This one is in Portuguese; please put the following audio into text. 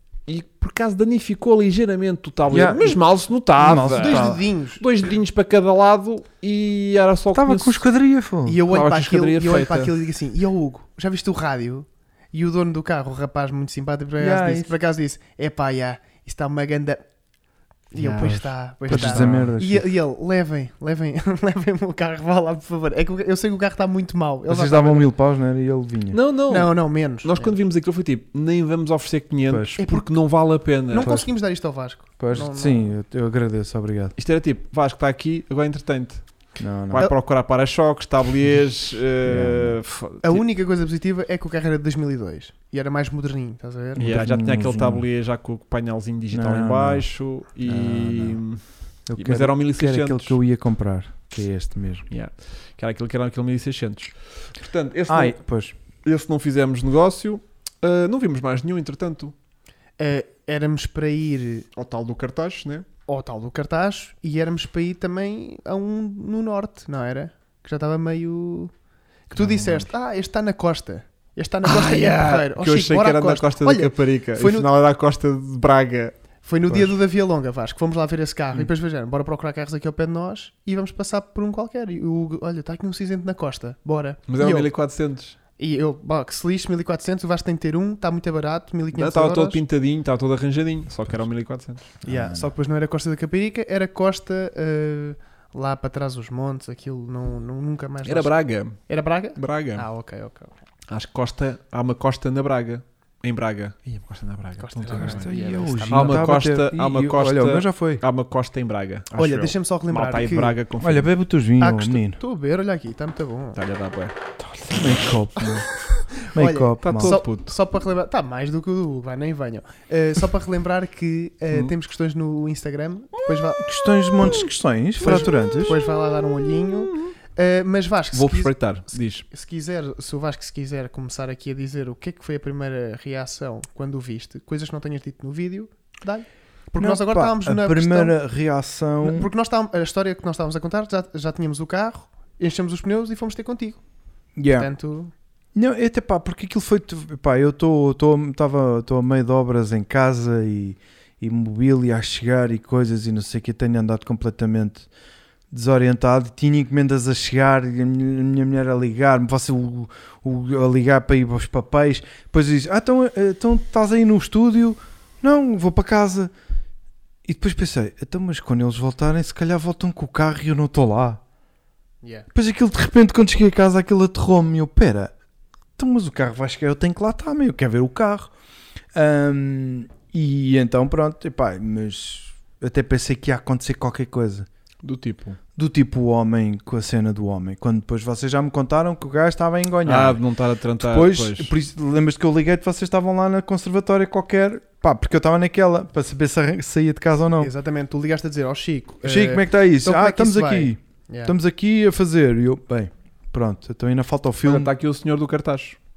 e por acaso danificou ligeiramente o tablier, Yeah. mas mal se notava Mal se Dois Tá. dedinhos. dois dedinhos para cada lado e era só o que Estava tinha- com esquadria, fô. E eu olho, Estava para com a aquilo, escadaria e eu olho para feita. aquilo e digo assim: E o Hugo, já viste o rádio? E o dono do carro, o rapaz muito simpático, por acaso Yeah, disse: isso. por acaso disse É pá, yeah, isto está uma ganda. E eu, Yeah. pois está, pois Podes está. dizer merda. E, e ele, levem, levem, levem-me o carro, vá lá, por favor. É que eu sei que o carro está muito mau. Ele já Vocês está- davam mil paus, não era? E ele vinha. Não, não. Não, não, menos. Nós quando menos. vimos aquilo foi tipo, nem vamos oferecer 500 Pois. porque não vale a pena. Não Pois. conseguimos dar isto ao Vasco. Pois, Não, não. sim, eu, eu agradeço, obrigado. Isto era tipo, Vasco está aqui, agora entretente. Não, não. Vai procurar para-choques, tabliers. eh, f- A tipo, única coisa positiva é que o carro era de 2002 e era mais moderninho, estás a ver? yeah, já tinha aquele Sim. tablier já com o painelzinho digital Não, em não. baixo e. Não, Eu e- quero, Mas um eram quero 1600. aquele que eu ia comprar, que é este mesmo. Yeah. Que era aquilo que era aquele 1600. Portanto, é esse, Ai, pois. não, esse não fizemos negócio. eh, não vimos mais nenhum, entretanto. Eh, éramos para ir Ao tal do cartaz, né? ao tal do cartaz e éramos para ir também a um no norte, não era? Que já estava meio. Que tu Não disseste, ah, este está na costa. Este está na costa e yeah, é porreiro. Oh, que eu ah, Chico, achei que bora à era na costa. costa Olha, da Caparica. foi e no- afinal era a costa de Braga. Foi no Pois. dia do da Via Longa, Vasco. Fomos lá ver esse Hum. carro e depois vejam, bora procurar carros aqui ao pé de nós e vamos passar por um qualquer. E o Hugo, olha, está aqui um cinzento na costa, bora. Mas e era um eu, 1400. e eu, bah, que se lixe, 1400, o Vasco tem de ter um, está muito barato, 1500 Não, Estava todo euros. pintadinho, estava todo arranjadinho. Só que era um 1400. Yeah, Ah, só que depois não era Costa da Caparica, era Costa eh, lá para trás dos montes, aquilo não, não- nunca mais. Era nós- Braga. Era Braga? Braga. Ah, ok, ok. ok. Acho que costa, há uma costa na Braga. Em Braga. Ih, uma costa na Braga. Costa Não na estou a ver. Braga. Ai, E é, eu, mas Gina, tá mal. Há uma estava a ter- costa- há uma e- e- costa- Olha, o meu já foi. Há uma costa em Braga. acho Olha, eu. deixa-me só relembrar Malta aí de que... Braga confirma. Olha, bebe o teu vinho, Ah, oh, gostou- menino. estou a beber, olha aqui, está muito bom. Está-lhe a dar bué. Make-up, meu. Make-up, Olha, tá mal. todo- Só, puto. só para relembrar, está mais do que o do Hugo, vai, nem venham. Eh, só para relembrar que eh, Hum. temos questões no Instagram, depois vá, Questões, montes de questões, fraturantes. depois vai lá dar um olhinho. Eh, mas Vasco, se, Vou quis- respeitar. Diz. se quiser, se o Vasco se quiser começar aqui a dizer o que é que foi a primeira reação quando o viste, coisas que não tenhas dito no vídeo, dá-lhe. Porque Não, nós agora pá, estávamos na A questão- primeira reação. Porque nós estávamos, a história que nós estávamos a contar, já, já tínhamos o carro, enchemos os pneus e fomos ter contigo. Yeah. Portanto, Não, até pá, porque aquilo foi. Pá, eu estou a meio de obras em casa e, e mobília a chegar e coisas e não sei o que. Tenho andado completamente desorientado. Tinha encomendas a chegar e a minha, a minha mulher a ligar-me, você o- o- a ligar para ir para os papéis. Depois eu disse: Ah, então, eh, então estás aí no estúdio? Não, vou para casa. E depois pensei: Então, mas quando eles voltarem, se calhar voltam com o carro e eu não estou lá. yeah. Depois aquilo de repente, quando cheguei a casa, aquilo aterrou-me. e Eu, pera, então, mas o carro vai chegar, eu tenho que lá estar, meu, eu quero ver o carro. Ahm, e então, pronto, epá, mas até pensei que ia acontecer qualquer coisa. Do tipo. Do tipo o homem com a cena do homem. Quando depois vocês já me contaram que o gajo estava a engonhar. Ah, de não estar a tá, trantar. Depois, pois. por isso, lembras que eu liguei-te, vocês estavam lá na conservatória qualquer, pá, porque eu estava naquela, para saber se arran- saía de casa ou não. Exatamente, tu ligaste a dizer ao Chico. eh, Chico, como é que está isso? então como ah, é que estamos isso aqui, yeah. estamos aqui a fazer. E eu, bem, pronto, então ainda falta o filme. tá Olha, Está aqui o senhor do cartaz.